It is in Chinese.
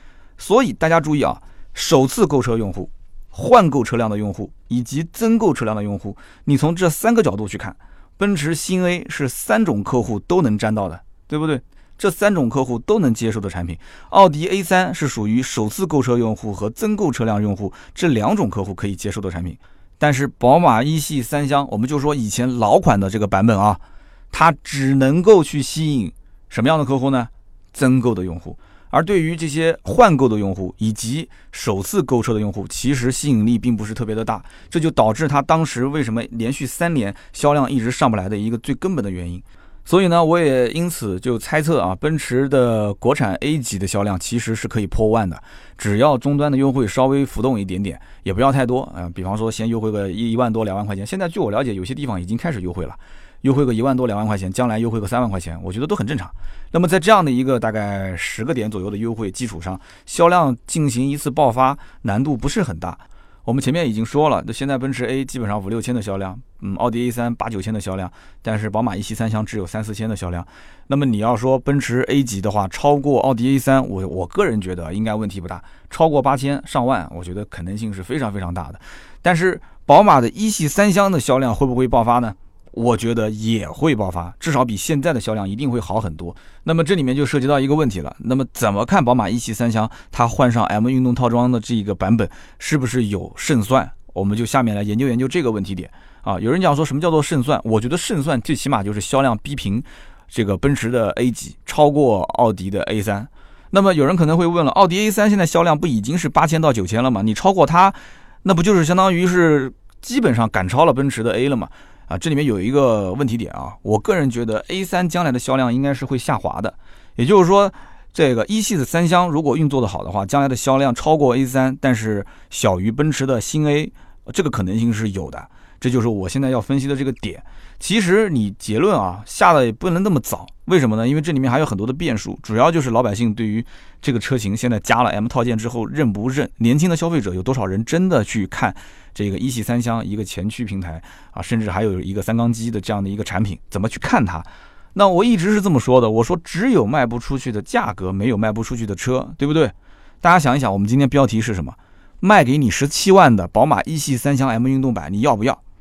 所以大家注意啊，首次购车用户、换购车辆的用户以及增购车辆的用户，你从这三个角度去看，奔驰新 A 是三种客户都能沾到的，对不对？这三种客户都能接受的产品。奥迪 A3 是属于首次购车用户和增购车辆用户这两种客户可以接受的产品。但是宝马一系三厢，我们就说以前老款的这个版本啊，它只能够去吸引。什么样的客户呢？增购的用户，而对于这些换购的用户以及首次购车的用户，其实吸引力并不是特别的大，这就导致他当时为什么连续三年销量一直上不来的一个最根本的原因。所以呢，我也因此就猜测啊，奔驰的国产 A 级的销量其实是可以破万的，只要终端的优惠稍微浮动一点点，也不要太多啊，比方说先优惠个一一万多两万块钱，现在据我了解，有些地方已经开始优惠了。优惠个一万多两万块钱，将来优惠个三万块钱，我觉得都很正常。那么在这样的一个大概十个点左右的优惠基础上，销量进行一次爆发难度不是很大。我们前面已经说了，那现在奔驰 A 基本上五六千的销量，嗯，奥迪 A 三八九千的销量，但是宝马一系三厢只有三四千的销量。那么你要说奔驰 A 级的话，超过奥迪 A 三，我我个人觉得应该问题不大。超过八千上万，我觉得可能性是非常非常大的。但是宝马的一系三厢的销量会不会爆发呢？我觉得也会爆发，至少比现在的销量一定会好很多。那么这里面就涉及到一个问题了，那么怎么看宝马一系三厢它换上 M 运动套装的这一个版本是不是有胜算？我们就下面来研究研究这个问题点啊。有人讲说什么叫做胜算？我觉得胜算最起码就是销量逼平这个奔驰的 A 级，超过奥迪的 A 三。那么有人可能会问了，奥迪 A 三现在销量不已经是八千到九千了吗？你超过它，那不就是相当于是基本上赶超了奔驰的 A 了吗？啊，这里面有一个问题点啊，我个人觉得 A3 将来的销量应该是会下滑的，也就是说，这个一系的三厢如果运作的好的话，将来的销量超过 A3，但是小于奔驰的新 A，这个可能性是有的。这就是我现在要分析的这个点。其实你结论啊下的也不能那么早，为什么呢？因为这里面还有很多的变数，主要就是老百姓对于这个车型现在加了 M 套件之后认不认？年轻的消费者有多少人真的去看这个一系三厢一个前驱平台啊，甚至还有一个三缸机的这样的一个产品，怎么去看它？那我一直是这么说的，我说只有卖不出去的价格，没有卖不出去的车，对不对？大家想一想，我们今天标题是什么？卖给你十七万的宝马一系三厢 M 运动版，你要不要？